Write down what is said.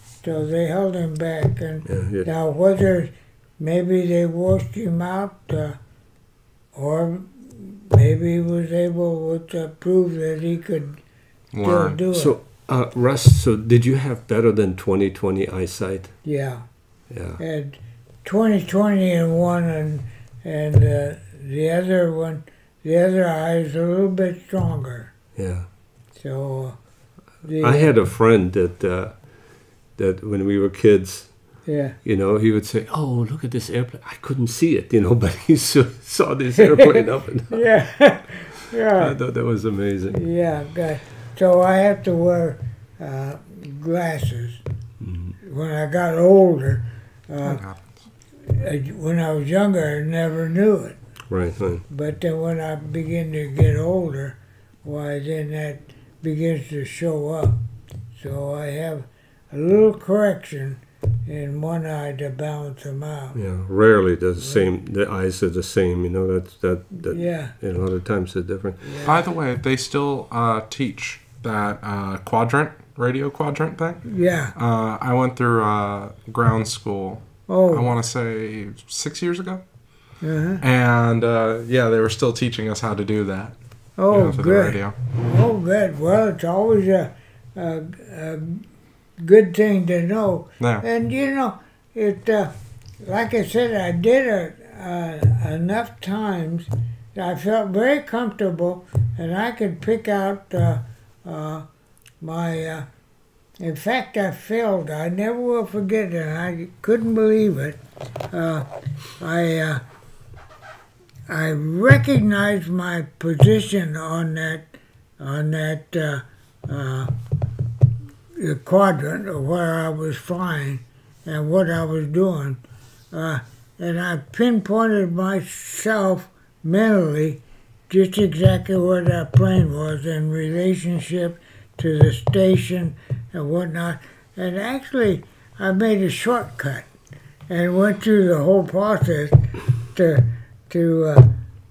so they held him back. And Yeah, yeah. now whether maybe they washed him out, uh, or maybe he was able to prove that he could still do it. So, uh, Russ, so did you have better than 20/20 eyesight? yeah. Yeah. had 2020 in one and and uh, the other one the other eye is a little bit stronger Yeah. so uh, the, I had a friend that uh, that when we were kids, yeah you know, he would say, "Oh, look at this airplane." I couldn't see it, you know, but he saw, saw this airplane up and down. yeah I thought that was amazing. yeah good. so I have to wear uh, glasses Mm-hmm. when I got older uh, I- when I was younger I never knew it Right, right. But then when I begin to get older, why then that begins to show up. So I have a little correction in one eye to balance them out. Yeah, rarely the same. The eyes are the same. You know that's that. that Yeah, and a lot of times they're different. By the way, they still uh, teach that uh, quadrant, radio quadrant thing. yeah. Uh, I went through uh, ground school, Oh. I want to say six years ago. uh-huh. And uh, yeah, they were still teaching us how to do that. you oh, know, for the good. radio. Oh, good. Well, it's always a, a, a good thing to know. Yeah. And you know, it uh, like I said, I did it uh, enough times that I felt very comfortable, and I could pick out uh, uh, my. Uh, in fact, I failed. I never will forget it. I couldn't believe it. Uh, I uh, I recognized my position on that on that uh, uh, the quadrant of where I was flying and what I was doing, uh, and I pinpointed myself mentally just exactly where that plane was in relationship to the station and whatnot. And actually, I made a shortcut and went through the whole process to to uh,